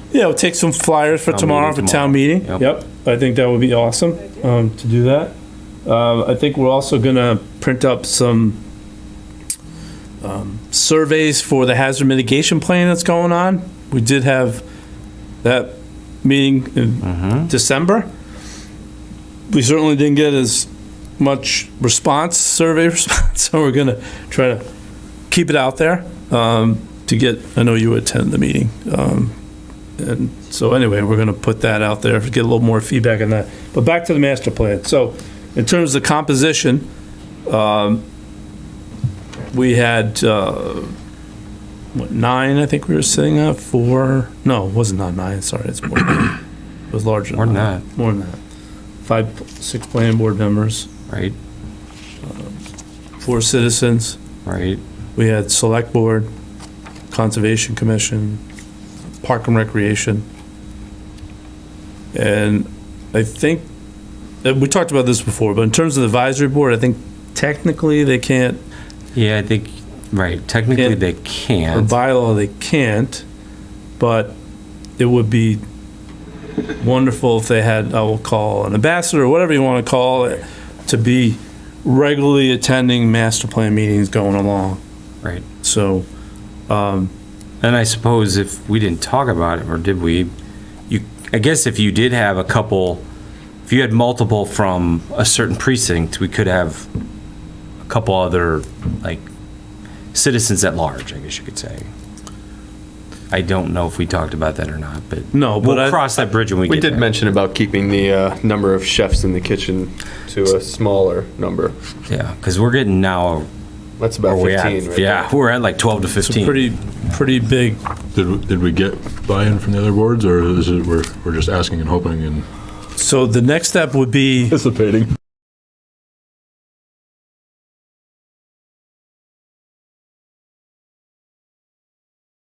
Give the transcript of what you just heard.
Yeah, we'll take some flyers for Town tomorrow for meeting town meeting. Yep. Yep, I think that would be awesome um, to do that. Um, I think we're also gonna print up some um, surveys for the hazard mitigation plan that's going on. We did have that meeting Mm-hmm. in December. We certainly didn't get as much response, survey response, so we're gonna try to keep it out there um, to get, I know you attend the meeting. um, And so anyway, we're going to put that out there, get a little more feedback on that. But back to the master plan. So in terms of composition, um, we had, uh, what, nine, I think we were sitting at, four, no, it wasn't not nine, sorry, it's more. than- It was larger more than than that. that, More than that. Five, six planning board members, right? four citizens. Right? We had Select Board, Conservation Commission, Park and Recreation. And I think, uh, we talked about this before, but in terms of the advisory board, I think technically they can't, Yeah, I think, right, technically Yeah. they or can't. by law they can't, but it would be wonderful if they had, I will call an ambassador, whatever you want to call it, to be regularly attending master plan meetings going along. Right. So, um, And I suppose if we didn't talk about it, or did we, you, I guess if you did have a couple, if you had multiple from a certain precinct, we could have a couple other, like, citizens at large, I guess you could say. I don't know if we talked about that or not, but no, but I. we'll cross that bridge when we We get there. did mention about keeping the uh, number of chefs in the kitchen to a smaller number. Yeah, because we're getting now, That's where about we 15, at? right? Oh, Yeah, we're at like 12 to It's a 15. pretty, pretty big, Did, did we get buy-in from the other boards, or is it, we're, we're just asking and hoping and? so the next step would be, Anticipating.